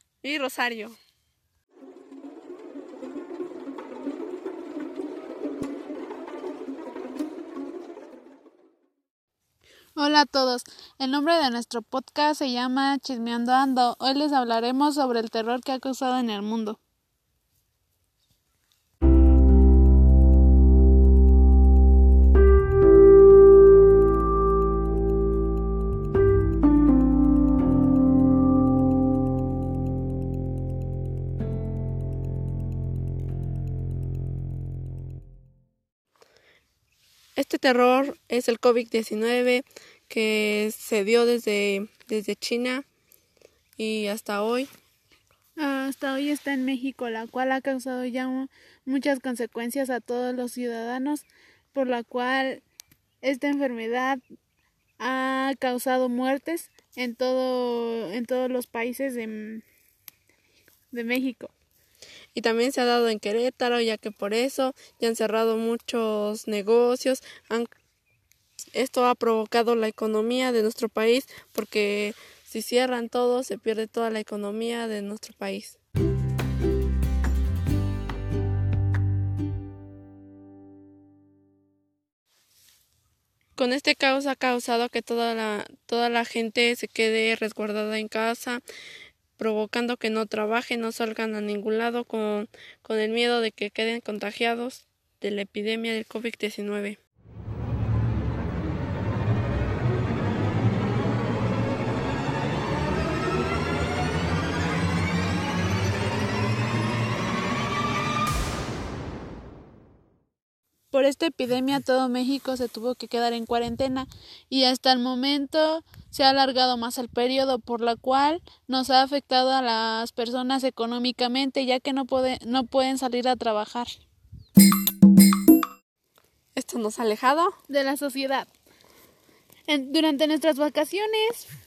y Rosario. Hola a todos. El nombre de nuestro podcast se llama Chismeando Ando. Hoy les hablaremos sobre el terror que ha causado en el mundo. Este terror es el COVID-19 que se dio desde, desde China y hasta hoy. Hasta hoy está en México, la cual ha causado ya mu- muchas consecuencias a todos los ciudadanos, por la cual esta enfermedad ha causado muertes en todo en todos los países de, de México. Y también se ha dado en Querétaro, ya que por eso ya han cerrado muchos negocios. Esto ha provocado la economía de nuestro país porque si cierran todo se pierde toda la economía de nuestro país. Con este caos ha causado que toda la, toda la gente se quede resguardada en casa, provocando que no trabajen, no salgan a ningún lado con, con el miedo de que queden contagiados de la epidemia del COVID-19. Por esta epidemia todo México se tuvo que quedar en cuarentena y hasta el momento se ha alargado más el periodo por la cual nos ha afectado a las personas económicamente ya que no, puede- no pueden salir a trabajar Esto nos ha alejado de la sociedad. En- durante nuestras vacaciones